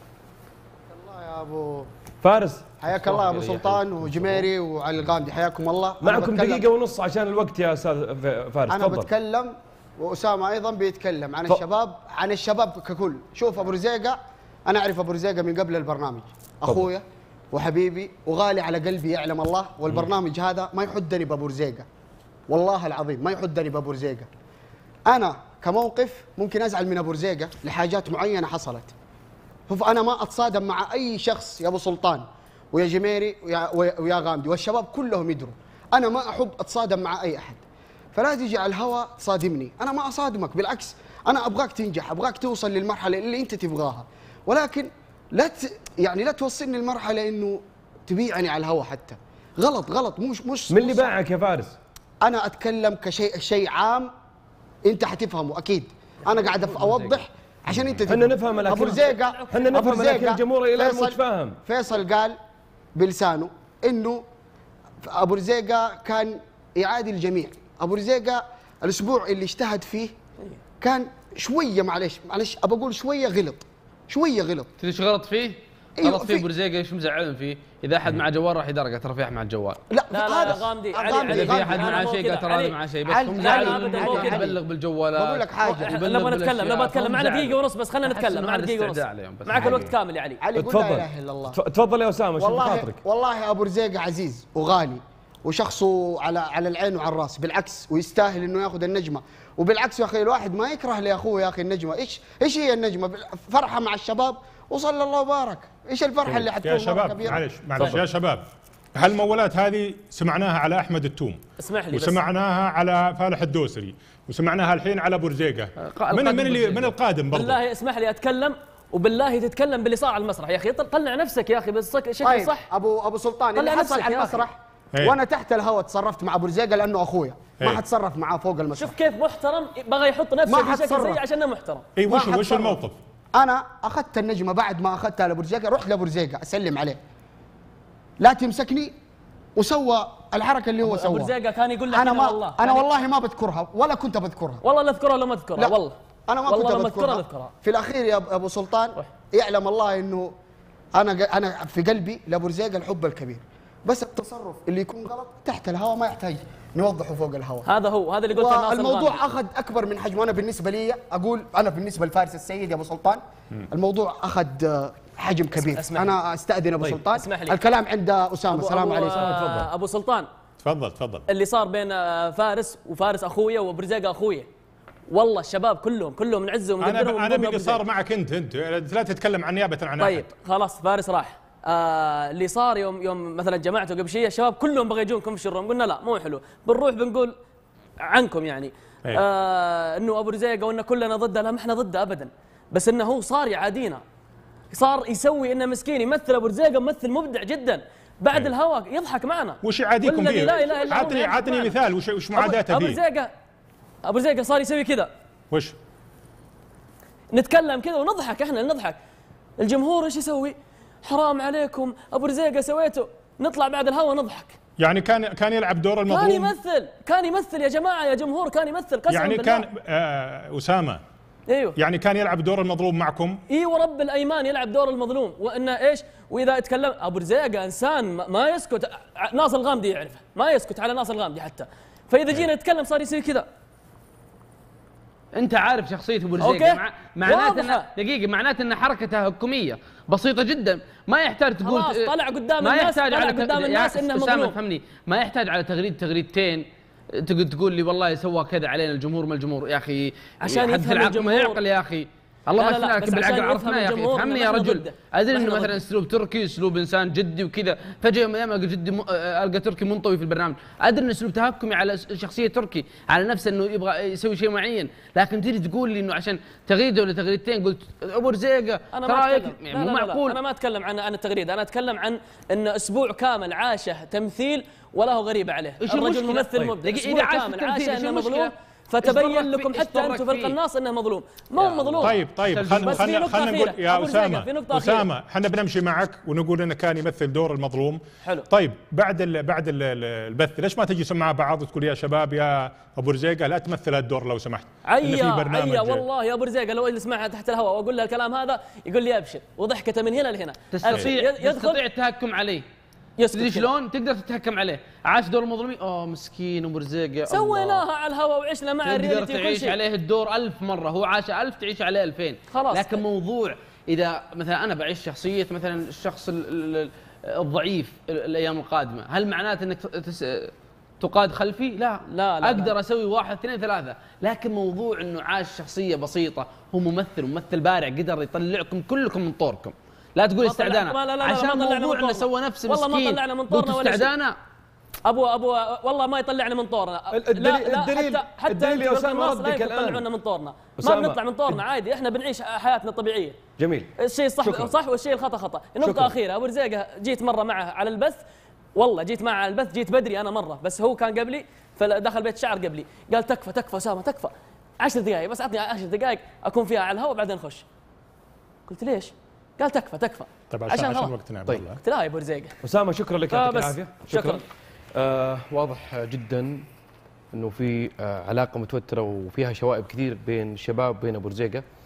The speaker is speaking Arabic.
الله يا أبو فارس. حياك الله يا أبو سلطان وجميري وعلي الغامدي حياكم الله. معكم دقيقة ونص عشان الوقت يا أستاذ فارس أنا تفضل. بتكلم وأسامة أيضا بيتكلم عن ف- الشباب عن الشباب ككل. شوف أبو رزيقة أنا أعرف أبو رزيقة من قبل البرنامج. أخويا وحبيبي وغالي على قلبي يعلم الله والبرنامج هذا ما يحدني بأبو رزيقة. والله العظيم ما يحدني بأبو رزيقة. أنا كموقف ممكن أزعل من أبو رزيقة لحاجات معينة حصلت. شوف أنا ما أتصادم مع أي شخص يا أبو سلطان ويا جميري ويا, ويا, غامدي والشباب كلهم يدروا. أنا ما أحب أتصادم مع أي أحد. فلا تيجي على الهوى تصادمني. أنا ما أصادمك بالعكس أنا أبغاك تنجح أبغاك توصل للمرحلة اللي أنت تبغاها. ولكن لا ت... يعني لا توصلني لمرحله إنه تبيعني على الهوى حتى. غلط غلط مش مش من اللي باعك يا فارس؟ أنا أتكلم كشيء شيء عام انت حتفهمه أكيد. أنا قاعد أوضح عشان انت إحنا نفهم لكن- أبو رزيقه إحنا نفهم لكن الجمهور إلى الآن فيصل- مش فاهم. فيصل قال بلسانه إنه أبو رزيقه كان يعادي الجميع. أبو رزيقه الأسبوع اللي اجتهد فيه كان شوية معلش معلش ابى أقول شوية غلط. شوية غلط. تدري إيش غلط فيه؟ أيوة، غلط فيه في- برزيقه إيش مزعلهم فيه؟ إذا أحد معه جوال راح يدرقه ترى في احد مع الجوال لا لا لا يا غامدي علي علي اذا في أحد مو شيء. قال ترى هذا. معه شيء بس هم لا، زعلوا. يبلغ بالجوالات بقول لك حاجة. يبلغ نبغى نتكلم نبغى نتكلم معنا. دقيقه ونص بس خلينا نتكلم معنا دقيقه ونص. معك الوقت كامل يا علي علي قول لا تفضل إله إلا الله تف- تفضل يا أسامة شوف والله خاطرك والله أبو رزيق عزيز وغالي وشخصه على على العين وعلى الرأس بالعكس ويستاهل إنه يأخذ النجمة وبالعكس يا أخي الواحد ما يكره لأخوه يا أخي النجمة إيش إيش هي النجمة فرحة مع الشباب وصلى الله وبارك إيش الفرحة اللي حتكون يا شباب؟ معلش معلش يا شباب هالمولات هذه سمعناها على أحمد التوم اسمح لي بس وسمعناها على فالح الدوسري وسمعناها الحين على برزيقة من من اللي. من القادم برضه بالله اسمح لي أتكلم وبالله تتكلم باللي صار على المسرح يا أخي طل- طلع نفسك يا أخي بس شكل طيب صح ابو أبو سلطان اللي حصل نفسك على. المسرح إيه. وأنا تحت الهواء تصرفت مع ابو رزيقه لأنه أخويا ما إيه. حتصرف معاه فوق المسرح شوف كيف محترم بغى يحط نفسه ما في شكل حتصرف. زي عشانه محترم اي وش وش. الموقف؟ أنا أخذت النجمة بعد ما أخذتها لابو رزيقه رحت لابو رزيقه أسلم عليه. لا تمسكني وسوى الحركة اللي هو سواها رزيقه كان يقول لك أنا ما والله أنا كان- والله ما بذكرها ولا كنت بذكرها والله لا أذكرها ولا ما أذكرها والله. أنا ما والله كنت بذكرها أذكرها في الأخير يا أبو سلطان. يعلم الله إنه أنا أنا في قلبي لابو رزيقه الحب الكبير. بس التصرف اللي يكون غلط تحت الهواء ما يحتاج نوضحه فوق الهواء. هذا هو هذا اللي قلته ناصر والموضوع الغامدي. أخذ أكبر من حجمه. أنا بالنسبة لي أقول أنا بالنسبة لفارس السيد يا أبو سلطان الموضوع أخذ حجم كبير. اسمح لي. أنا أستأذن أبو طيب، سلطان. اسمح لي. الكلام عند أسامة. أبو- السلام أبو- عليكم. آه، أبو سلطان. تفضل تفضل. اللي صار بين آه، فارس وفارس أخويا وابو رزيقه أخويا. والله الشباب كلهم كلهم نعزهم أنا أنا اللي صار. معك أنت أنت. لا تتكلم عن نيابة عن طيب خلاص فارس راح. آه اللي صار يوم يوم مثلا جماعته قبل شيء الشباب كلهم بغى يجونكم في الروم قلنا لا مو حلو بنروح بنقول عنكم يعني أيوة. آه إنه أبو رزيقة وان كلنا ضده لا ما إحنا ضده ابدا بس إنه هو صار يعادينا صار يسوي إنه مسكين يمثل أبو رزيقة ممثل مبدع جدا بعد أيوة. الهواء يضحك معنا وش يعاديكم فيه؟ لا اله الا عطني عطني. مثال وش وش معاداته ابو فيه؟ رزيقه أبو رزيقة صار يسوي كذا وش؟ نتكلم كذا ونضحك إحنا نضحك الجمهور إيش يسوي؟ حرام عليكم أبو رزيقة سويته. نطلع بعد الهوا نضحك. يعني كان كان يلعب دور كان المظلوم؟ يمثل كان يمثل يا جماعة يا جمهور كان يمثل قسما يعني بالله. كان آه أسامة. أيوه. يعني كان يلعب دور المظلوم معكم؟ أيوه رب الأيمان يلعب دور المظلوم. وانه إيش؟ وإذا اتكلم أبو رزيقة إنسان ما- يسكت ناصر الغامدي يعرفه. ما يسكت على ناصر الغامدي حتى. فإذا جينا نتكلم صار يصير كذا. انت عارف شخصية أبو مع... معناته. انه دقيقة معناته إن حركته هكميه بسيطة جدا. ما يحتاج تقول خلاص، طلع قدام ما الناس- يحتاج طلع على قدام الناس أسامة مظلوم. فهمني. ما يحتاج على تغريد تغريدتين. تقول لي والله سوى كذا علينا الجمهور ما الجمهور؟ يا أخي عشان يفهم العقل ما. يعقل يا أخي. الله لا، لا، لكن بالعقل عرفنا يا أخي فهمني يا رجل. أدري إنه مثلا. أسلوب تركي أسلوب إنسان جدي وكذا فجأة يوم القى جدي. آه، ألقى تركي منطوي في البرنامج أدري إنه أسلوب تهكمي على شخصية تركي على نفسه إنه يبغى يسوي شيء معين لكن تجي تقول لي إنه عشان تغريدة ولا تغريدتين قلت أبو رزيقة أنا ما أتكلم يعني لا مو لا لا معقول أنا ما أتكلم عن عن التغريد أنا أتكلم عن ان أسبوع كامل عاشه تمثيل ولا هو غريب عليه الرجل؟ ممثل طيب. مبدع أسبوع كامل عاشه إنه؟ مظلوم فتبين لكم؟ حتى أنتم في؟ القناص انه مظلوم ما هو مظلوم طيب طيب خلنا نقطة خلنا نقول أخيرة. يا أسامة في نقطة أخيرة. أسامة إحنا بنمشي معك ونقول إنه كان يمثل دور المظلوم حلو. طيب بعد ال بعد ال البث ليش ما تجي مع بعض وتقول يا شباب يا أبو رزيقه لا تمثل هالدور لو سمحت عيا عيا والله يا أبو رزيقه لو اجلس معها تحت الهواء وأقول له الكلام هذا يقول لي أبشر وضحكته من هنا لهنا تستطيع تستطيع التهكم عليه تدري. شلون تقدر تتهكم عليه عاش دور المظلومين أوه مسكين الله. سويناها على الهواء وعشنا مع تقدر تعيش عليه الدور ألف مرة هو عاش ألف تعيش عليه ألفين خلاص. لكن موضوع إذا مثلا أنا بعيش شخصية مثلا الشخص ال- ال- الضعيف ال- الأيام القادمة هل معناته أنك تس تقاد خلفي؟ لا لا، لا، أقدر لا. أسوي واحد اثنين ثلاثة لكن موضوع أنه عاش شخصية بسيطة هو ممثل ممثل بارع قدر يطلعكم كلكم من طوركم لا تقول استعدانا لا- لا- لا، عشان ما موضوع انه. سوى نفسه والله ما مسكين طلعنا من طورنا ولا. استعدانا ابو ابو والله ما يطلعنا من طورنا ال- الدليل- لا لا الدليل- حتى حتى الدليل يا لا ردك يمكن الآن. تطلعونا من طورنا ما. بنطلع من طورنا عادي إحنا بنعيش حياتنا الطبيعيه جميل الشيء الصح شكراً. صح والشيء الخطأ خطأ نقطه شكراً. اخيره أبو رزيقة جيت مرة معه على البث والله جيت معه على البث جيت بدري أنا مرة بس هو كان قبلي فدخل بيت شعر قبلي قال تكفى تكفى أسامة تكفى عشر دقائق بس أعطني عشر دقائق أكون فيها على الهواء بعدين نخش قلت ليش؟ قال تكفى تكفى طيب عشان عشان. وقتنا يا عبد طيب. لا يا أبو رزيقة أسامة شكرا لك آه يعطيك بس. العافية شكراً. آه واضح جدا إنه في آه علاقة متوترة وفيها شوائب كثير بين الشباب وبين أبو رزيقة